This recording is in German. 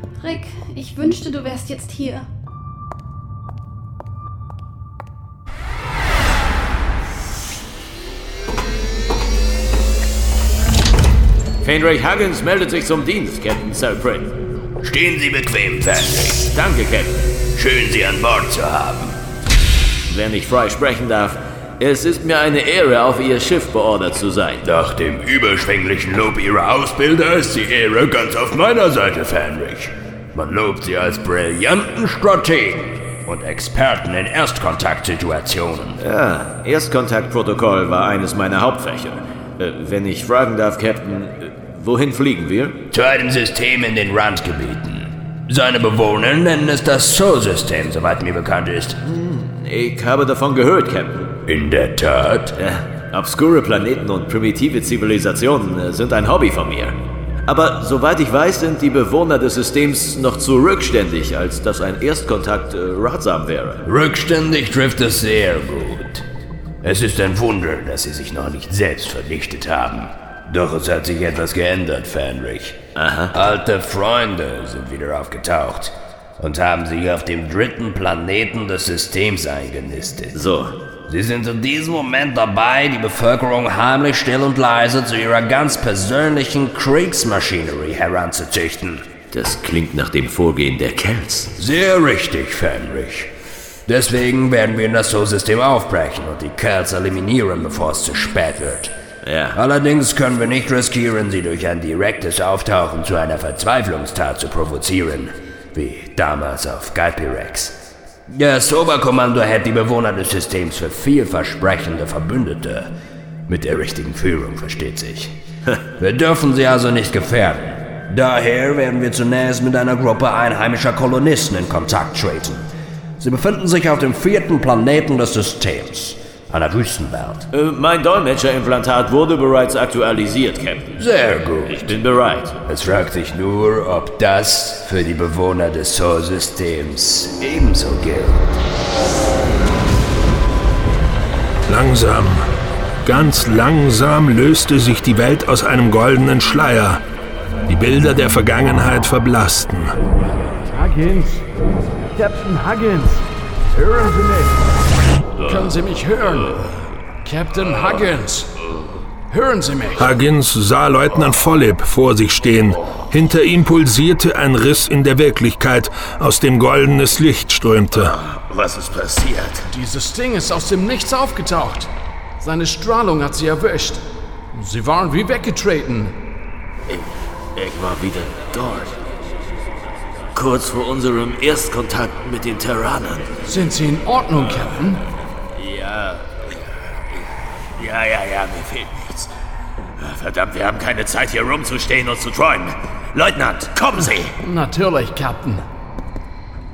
Rick, ich wünschte, du wärst jetzt hier. Fenrich Huggins meldet sich zum Dienst, Captain Selprin. Stehen Sie bequem, Fenrich. Danke, Captain. Schön, Sie an Bord zu haben. Wenn ich frei sprechen darf, es ist mir eine Ehre, auf Ihr Schiff beordert zu sein. Nach dem überschwänglichen Lob Ihrer Ausbilder ist die Ehre ganz auf meiner Seite, Fenrich. Man lobt Sie als brillanten Strategen und Experten in Erstkontaktsituationen. Ja, Erstkontaktprotokoll war eines meiner Hauptfächer. Äh, wenn ich fragen darf, Captain, äh, wohin fliegen wir? Zu einem System in den Randgebieten. Seine Bewohner nennen es das Sol-System, soweit mir bekannt ist. Ich habe davon gehört, Captain. In der Tat? Ja, obskure Planeten und primitive Zivilisationen äh, sind ein Hobby von mir. Aber soweit ich weiß, sind die Bewohner des Systems noch zu rückständig, als dass ein Erstkontakt äh, ratsam wäre. Rückständig trifft es sehr gut. Es ist ein Wunder, dass Sie sich noch nicht selbst vernichtet haben. Doch es hat sich etwas geändert, Fenrich. Aha. Alte Freunde sind wieder aufgetaucht und haben sich auf dem dritten Planeten des Systems eingenistet. So. Sie sind in diesem Moment dabei, die Bevölkerung heimlich still und leise zu ihrer ganz persönlichen Kriegsmaschinerie heranzuzüchten. Das klingt nach dem Vorgehen der Kells. Sehr richtig, Fenrich. Deswegen werden wir in das Sol-System aufbrechen und die Kerls eliminieren, bevor es zu spät wird. Ja. Allerdings können wir nicht riskieren, sie durch ein direktes Auftauchen zu einer Verzweiflungstat zu provozieren, wie damals auf Galpirex. Das Oberkommando hält die Bewohner des Systems für vielversprechende Verbündete. Mit der richtigen Führung, versteht sich. Wir dürfen sie also nicht gefährden. Daher werden wir zunächst mit einer Gruppe einheimischer Kolonisten in Kontakt treten. Sie befinden sich auf dem vierten Planeten des Systems, einer Wüstenwelt. Äh, mein Dolmetscherimplantat wurde bereits aktualisiert, Captain. Sehr gut. Ich bin bereit. Es fragt sich nur, ob das für die Bewohner des Sol-Systems ebenso gilt. Langsam, ganz langsam löste sich die Welt aus einem goldenen Schleier. Die Bilder der Vergangenheit verblassten. Huggins! Captain Huggins! Hören Sie mich! Können Sie mich hören? Captain Huggins! Hören Sie mich! Huggins sah Leutnant Follip vor sich stehen. Hinter ihm pulsierte ein Riss in der Wirklichkeit, aus dem goldenes Licht strömte. Was ist passiert? Dieses Ding ist aus dem Nichts aufgetaucht. Seine Strahlung hat sie erwischt. Sie waren wie weggetreten. Ich, ich war wieder dort. Kurz vor unserem Erstkontakt mit den Terranern. Sind Sie in Ordnung, Captain? Ja. Ja, ja, ja, mir fehlt nichts. Verdammt, wir haben keine Zeit hier rumzustehen und zu träumen. Leutnant, kommen Sie! Natürlich, Captain.